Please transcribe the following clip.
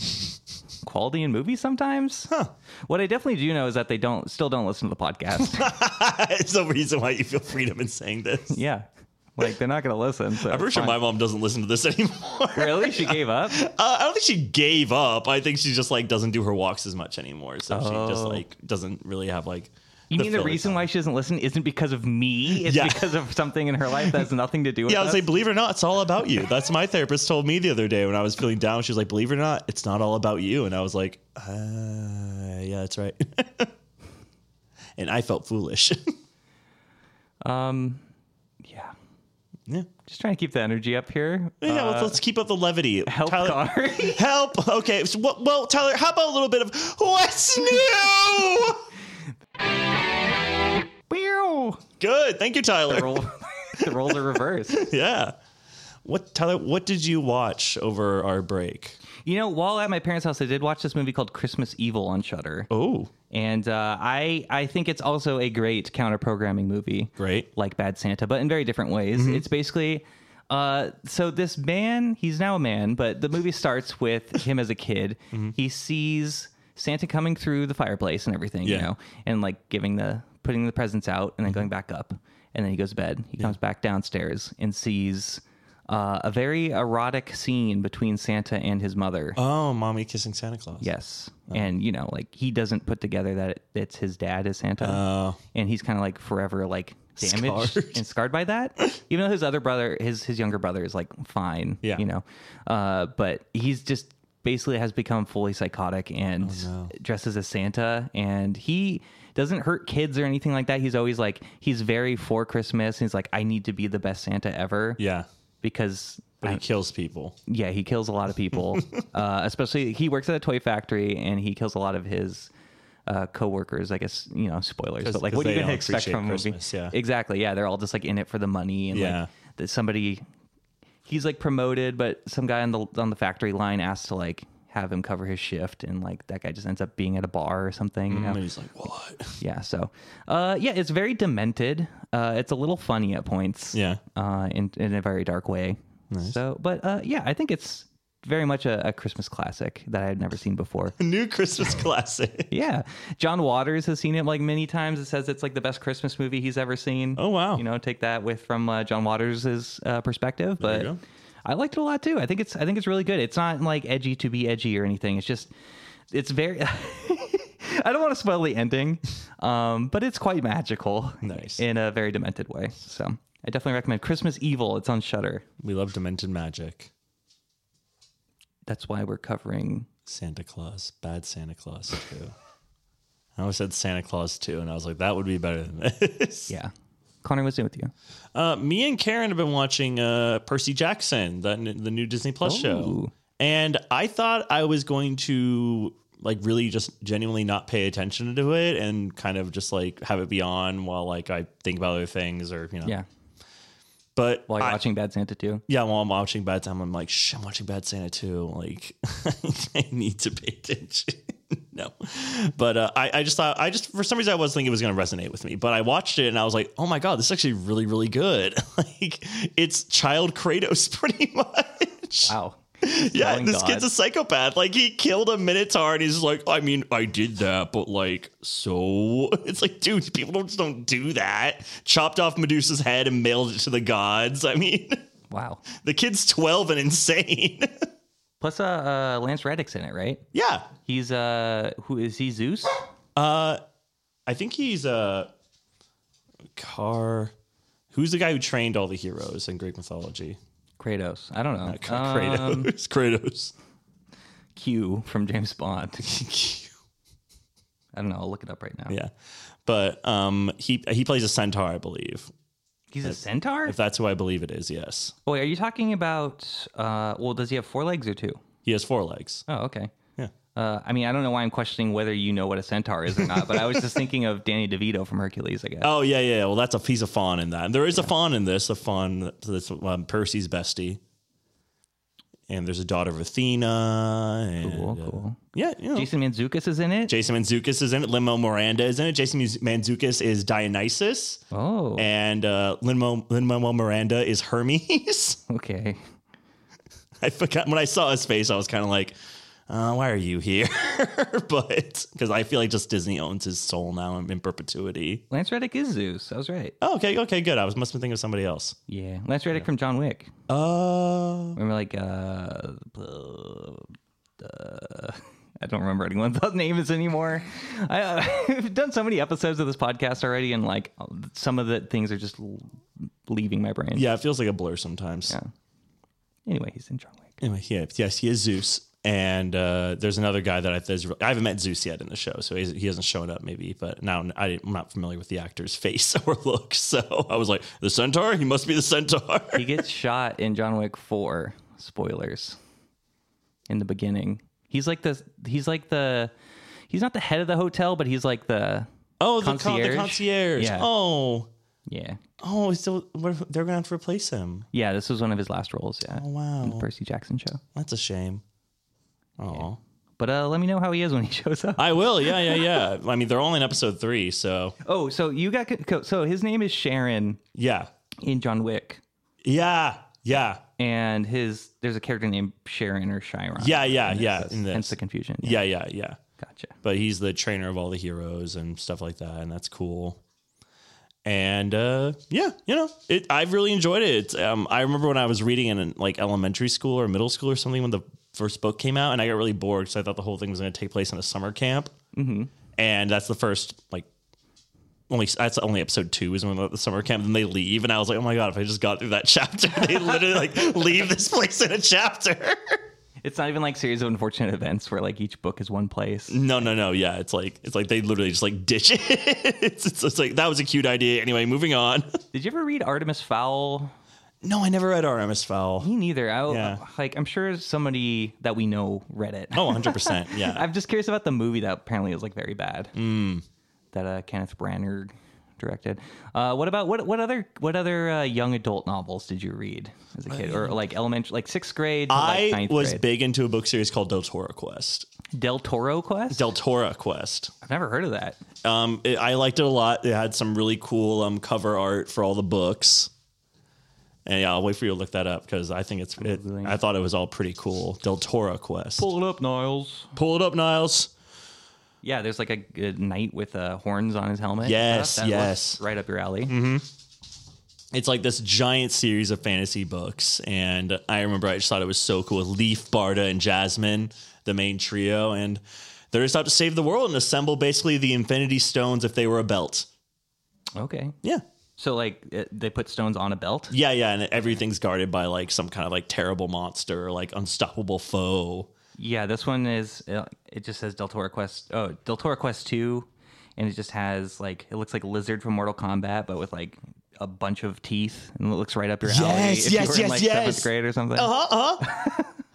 quality in movies sometimes. What I definitely do know is that they don't still don't listen to the podcast. it's the reason why you feel freedom in saying this. yeah. Like they're not going to listen. So I'm pretty sure my mom doesn't listen to this anymore. Really? She gave up? Uh, I don't think she gave up. I think she just like doesn't do her walks as much anymore. So she just Oh. like doesn't really have like. You mean the filler reason time. why she doesn't listen isn't because of me? It's Yeah. because of something in her life that has nothing to do with Yeah, I was us? like, believe it or not, it's all about you. That's what my therapist told me the other day when I was feeling down. She was like, believe it or not, it's not all about you. And I was like, uh, yeah, that's right. and I felt foolish. yeah. yeah. Just trying to keep the energy up here. Uh, Yeah, let's, let's keep up the levity. Help car. Help. Okay. So, what- well, Tyler, how about a little bit of what's new? Pew! Good. Thank you, Tyler. Roll, the roles are reversed. Yeah. What Tyler? What did you watch over our break? You know, while at my parents' house, I did watch this movie called Christmas Evil on Shudder. Oh, And uh, I, I think it's also a great counter programming movie. Great. Mm-hmm. Like Bad Santa, but in very different ways. It's basically. Uh, so this man, he's now a man, but the movie starts with him as a kid. Mm-hmm. He sees Santa coming through the fireplace and everything, Yeah. Mm-hmm. you know, and like giving the putting the presents out and then going back up, and then he goes to bed. He comes back downstairs and sees uh, a very erotic scene between Santa and his mother. Oh, mommy kissing Santa Claus. Yes. Oh. And you know, like he doesn't put together that it, it's his dad is Santa, Oh. and he's kind of like forever like damaged Scarred. and scarred by that. Even though his other brother, his his younger brother, is like fine, Yeah. you know, uh, but he's just basically has become fully psychotic and Oh, dresses as Santa, and he doesn't hurt kids or anything like that. He's always like he's very for Christmas. And he's like, I need to be the best Santa ever Yeah. because But he kills people. yeah, he kills a lot of people. uh, especially he works at a toy factory and he kills a lot of his uh, coworkers. I guess you know spoilers, but like 'cause what are you they gonna don't expect appreciate from a movie? Christmas, yeah. Exactly. Yeah, they're all just like in it for the money and Yeah. like that somebody he's like promoted, but some guy on the on the factory line asks to like have him cover his shift and like that guy just ends up being at a bar or something. You know? And he's like, what? Yeah. So uh, yeah, it's very demented. Uh, it's a little funny at points Yeah. uh, in in a very dark way. So, but uh, yeah, I think it's very much a, a Christmas classic that I had never seen before. A new Christmas classic. yeah, John Waters has seen it like many times. It says it's like the best Christmas movie he's ever seen. Oh, wow. You know, take that with from uh, John Waters' uh, perspective, you but go. I liked it a lot too. I think it's I think it's really good. It's not like edgy to be edgy or anything. It's just it's very. I don't want to spoil the ending, um, but it's quite magical Nice. in a very demented way. So I definitely recommend Christmas Evil. It's on Shutter. we love Demented Magic. That's why we're covering. Santa Claus. Bad Santa Claus, too. I always said Santa Claus, too. And I was like, that would be better than this. Yeah, Connor was in with you. Uh, me and Karen have been watching uh, Percy Jackson, the, the new Disney Plus show. Ooh. And I thought I was going to like really just genuinely not pay attention to it and kind of just like have it be on while like I think about other things or, you know. Yeah, But while you're I- watching Bad Santa too. yeah, while I'm watching Bad Time, I'm like, shh, I'm watching Bad Santa too. Like, I need to pay attention. no, but uh, I, I just thought, I just for some reason I was thinking it was going to resonate with me, but I watched it and I was like, oh my god, this is actually really, really good. like, it's child Kratos pretty much. Wow. yeah, Knowing this God. kid's a psychopath. Like, he killed a minotaur, and he's just like, I mean, I did that, but like, so it's like, dude, people don't just don't do that. Chopped off Medusa's head and mailed it to the gods. I mean. Wow. The kid's 12 and insane. Plus, uh, uh, Lance Reddick's in it, right? yeah. He's uh, who is he? Zeus? I think he's a car. Who's the guy who trained all the heroes in Greek mythology? Kratos? I don't know. K- Uh, Kratos. Q from James Bond. Kratos. I don't know. I'll look it up right now. yeah. But um he he plays a centaur, I believe. He's a centaur. If that's who I believe it is, yes. Boy, are you talking about? Uh, well, does he have four legs or two? He has four legs. Oh, okay. Yeah. Uh, I mean, I don't know why I'm questioning whether you know what a centaur is or not, but I was just thinking of Danny DeVito from Hercules, I guess. Oh yeah, yeah. Well, that's a he's a fawn in that. And there is a fawn in this. A fawn that's um, Percy's bestie. And there's a daughter of Athena. And, cool, uh, cool. yeah, you know. Jason Manzukis is in it. Jason Manzukis is in it. Limo Miranda is in it. Jason Mus- Manzukis is Dionysus, oh, and uh, Limo Limo Miranda is Hermes. okay. I forgot when I saw his face, I was kind of like, uh, "Why are you here?" but because I feel like just Disney owns his soul now in perpetuity. Lance Reddick is Zeus. I was right. Oh, okay, okay, good. I was must have been thinking of somebody else. Yeah, Lance Reddick from John Wick. Uh, Remember, like, uh, blah, uh, I don't remember anyone's names anymore. I, uh, I've done so many episodes of this podcast already, and like some of the things are just l- leaving my brain. yeah, it feels like a blur sometimes. Yeah. Anyway, he's in John Wick. Anyway, yeah, yes, he is Zeus. And uh, there's another guy that I, there's, I haven't met Zeus yet in the show, so he's, he hasn't shown up maybe. But now I, am not familiar with the actor's face or look, so I was like, the centaur, he must be the centaur. He gets shot in John Wick Four. Spoilers. In the beginning, he's like the he's like the he's not the head of the hotel, but he's like the Oh, the concierge. Concierge? the concierge. Yeah. Oh, yeah oh, so what, if- they're gonna have to replace him. yeah. This was one of his last roles. Yeah, Oh, on the wow, Percy Jackson show. that's a shame. Oh, But uh, let me know how he is when he shows up. I will. Yeah, yeah, yeah. I mean, they're all in episode three, so Oh, so you got co- so his name is Sharon yeah, in John Wick, yeah, yeah, and his there's a character named Sharon or Chiron. yeah, yeah, yeah. In Hence this, the confusion. yeah, yeah, yeah. Gotcha. but he's the trainer of all the heroes and stuff like that, and that's cool. and uh, yeah, you know, it, I've really enjoyed it. It's, um, I remember when I was reading it in like elementary school or middle school or something when the first book came out, and I got really bored because I thought the whole thing was going to take place in a summer camp, and that's the first like only that's only episode two is when the summer camp. Then they leave, and I was like, oh my god, if I just got through that chapter, they literally like leave this place in a chapter. It's not even like series of unfortunate events where like each book is one place. No, no, no. Yeah, it's like it's like they literally just like ditch it. it's, it's, it's like that was a cute idea. Anyway, moving on. Did you ever read Artemis Fowl? No, I never read RMS Fowl. Me neither. I Yeah. like I'm sure somebody that we know read it. Oh, 100%. Yeah. I'm just curious about the movie that apparently is like very bad. Mm. That uh, Kenneth Branagh directed. Uh, what about what what other what other uh, young adult novels did you read as a kid or like elementary like sixth grade? To, like, I ninth was grade? big into a book series called Del Toro Quest. Del Toro Quest. Del Toro Quest. I've never heard of that. Um, it, I liked it a lot. It had some really cool um, cover art for all the books. And yeah, I'll wait for you to look that up because I think it's. It, Googling. I thought it was all pretty cool. Del Toro Quest. Pull, Pull it up, Niles. it up, Niles. Yeah, there's like a, a knight with uh, horns on his helmet. and Yes, stuff. That yes. Mm-hmm. looks right up your alley. It's like this giant series of fantasy books, and I remember I just thought it was so cool. Leaf, Barda, and Jasmine, the main trio, and they're just out to save the world and assemble basically the Infinity Stones if they were a belt. Okay, Yeah. so like it, they put stones on a belt. Yeah, yeah, and everything's guarded by like some kind of like terrible monster, or, like unstoppable foe. Yeah, this one is. uh, It just says Del Toro Quest. Oh, Del Toro Quest Two, and it just has like it looks like Lizard from Mortal Kombat, but with like a bunch of teeth, and it looks right up your alley. Yes, if yes, you were yes, in, like, yes. Uh-huh. Seventh grade or something.